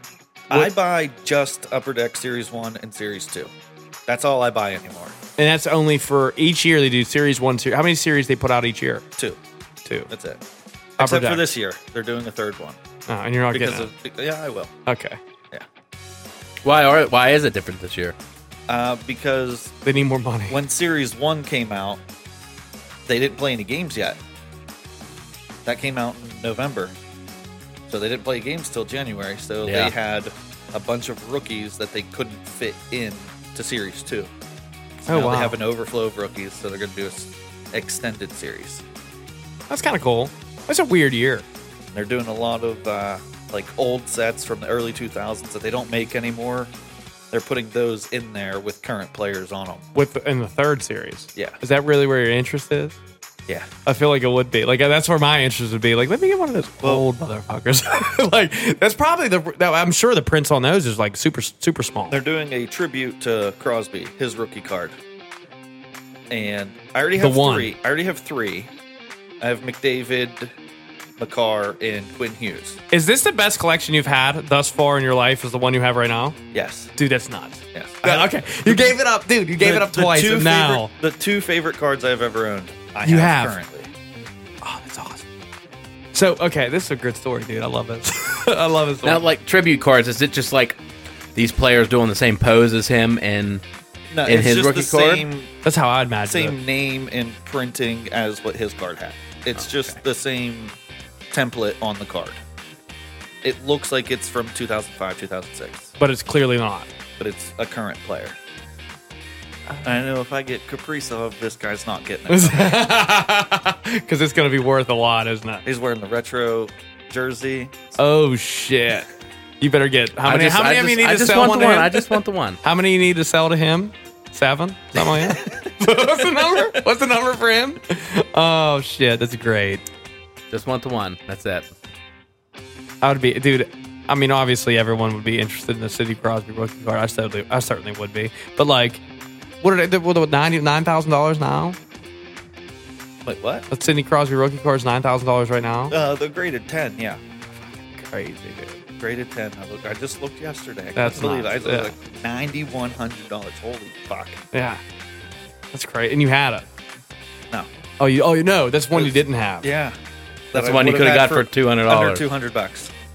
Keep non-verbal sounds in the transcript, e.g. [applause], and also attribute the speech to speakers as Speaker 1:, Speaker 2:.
Speaker 1: I buy just Upper Deck Series 1 and Series 2. That's all I buy anymore.
Speaker 2: And that's only for each year they do series one, series. How many series they put out each year?
Speaker 1: Two.
Speaker 2: Two.
Speaker 1: That's it.
Speaker 2: Upper
Speaker 1: Except
Speaker 2: Deck.
Speaker 1: for this year. They're doing a third one.
Speaker 2: Oh, Uh, and you're not
Speaker 1: Because
Speaker 2: getting it.
Speaker 1: of, yeah, I will.
Speaker 2: Okay.
Speaker 1: Yeah.
Speaker 3: Why are why is it different this year?
Speaker 1: uh, because
Speaker 2: They need more money.
Speaker 1: when Series One came out, they didn't play any games yet. That came out in November, so they didn't play games till January. So
Speaker 3: Yeah.
Speaker 1: they had a bunch of rookies that they couldn't fit in to Series Two. So
Speaker 2: Oh,
Speaker 1: now
Speaker 2: wow.
Speaker 1: They have an overflow of rookies, so they're going to do an extended series.
Speaker 2: That's kind of cool. That's a weird year.
Speaker 1: They're doing a lot of uh, like old sets from the early 2000s that they don't make anymore. They're putting those in there with current players on them.
Speaker 2: with in the third series.
Speaker 1: Yeah.
Speaker 2: Is that really where your interest is?
Speaker 1: Yeah.
Speaker 2: I feel like it would be. Like that's where my interest would be. Like, let me get one of those old motherfuckers. [laughs] like that's probably the. That, I'm sure the prints on those is like super super small.
Speaker 1: They're doing a tribute to Crosby, his rookie card. And I already
Speaker 2: The
Speaker 1: have
Speaker 2: one.
Speaker 1: three. I already have three. I have McDavid, McCarr, and Quinn Hughes.
Speaker 2: Is this the best collection you've had thus far in your life? Is the one you have right now,
Speaker 1: Yes.
Speaker 2: dude? That's nuts.
Speaker 1: Yes.
Speaker 2: Yeah, okay, you gave it up, dude. You gave it up twice.
Speaker 1: two
Speaker 2: and now,
Speaker 1: favorite- the two favorite cards I've ever owned. I
Speaker 2: You have.
Speaker 1: currently.
Speaker 2: oh, that's awesome. So okay, this is a good story, dude. I love this. [laughs] I love this.
Speaker 3: Now, like tribute cards, is it just like these players doing the same pose as him? And
Speaker 1: No,
Speaker 3: In
Speaker 1: it's
Speaker 3: his
Speaker 1: just
Speaker 3: rookie
Speaker 1: the
Speaker 3: card?
Speaker 1: same
Speaker 2: that's how I'd imagine. it.
Speaker 1: same name and printing as what his card had. It's
Speaker 2: Oh,
Speaker 1: just the same template on the card. It looks like it's from 2005, 2006,
Speaker 2: but it's clearly [laughs] not.
Speaker 1: but it's a current player. I know if I get Kaprizov, this guy's not getting
Speaker 3: [laughs]
Speaker 1: it.
Speaker 2: Because it's going to be worth a lot, isn't it?
Speaker 1: He's wearing the retro jersey.
Speaker 2: Oh shit! You better get how many?
Speaker 3: I just,
Speaker 2: how many
Speaker 3: I
Speaker 2: of
Speaker 3: just,
Speaker 2: you need
Speaker 3: I
Speaker 2: to
Speaker 3: just
Speaker 2: sell
Speaker 3: want
Speaker 2: one?
Speaker 3: the
Speaker 2: to
Speaker 3: one.
Speaker 2: him?
Speaker 3: I just want the one.
Speaker 2: how many you need to sell to him? Seven? Something like that. [laughs] What's the number? What's the number for him? Oh shit! That's great.
Speaker 3: Just want the one. That's it.
Speaker 2: I would be, dude. I mean, obviously, everyone would be interested in the City Crosby rookie card. I certainly, I certainly would be. But like, what are they? What are ninety nine thousand dollars now?
Speaker 1: Like what?
Speaker 2: The Sidney Crosby rookie card is nine thousand dollars right now.
Speaker 1: Uh, the graded 10, yeah.
Speaker 2: Crazy, dude.
Speaker 1: Graded 10. I, look, I just looked yesterday. I
Speaker 2: That's
Speaker 1: couldn't
Speaker 2: nuts,
Speaker 1: believe it. I
Speaker 2: yeah.
Speaker 1: was like $9,100. Holy fuck.
Speaker 2: Yeah, that's great. And you had it.
Speaker 1: No.
Speaker 2: Oh, you oh you know that's one you didn't have.
Speaker 1: Yeah.
Speaker 3: That's the one you
Speaker 1: would've
Speaker 3: coulda got
Speaker 1: had
Speaker 3: for
Speaker 1: Under
Speaker 3: $200.
Speaker 1: 200 bucks.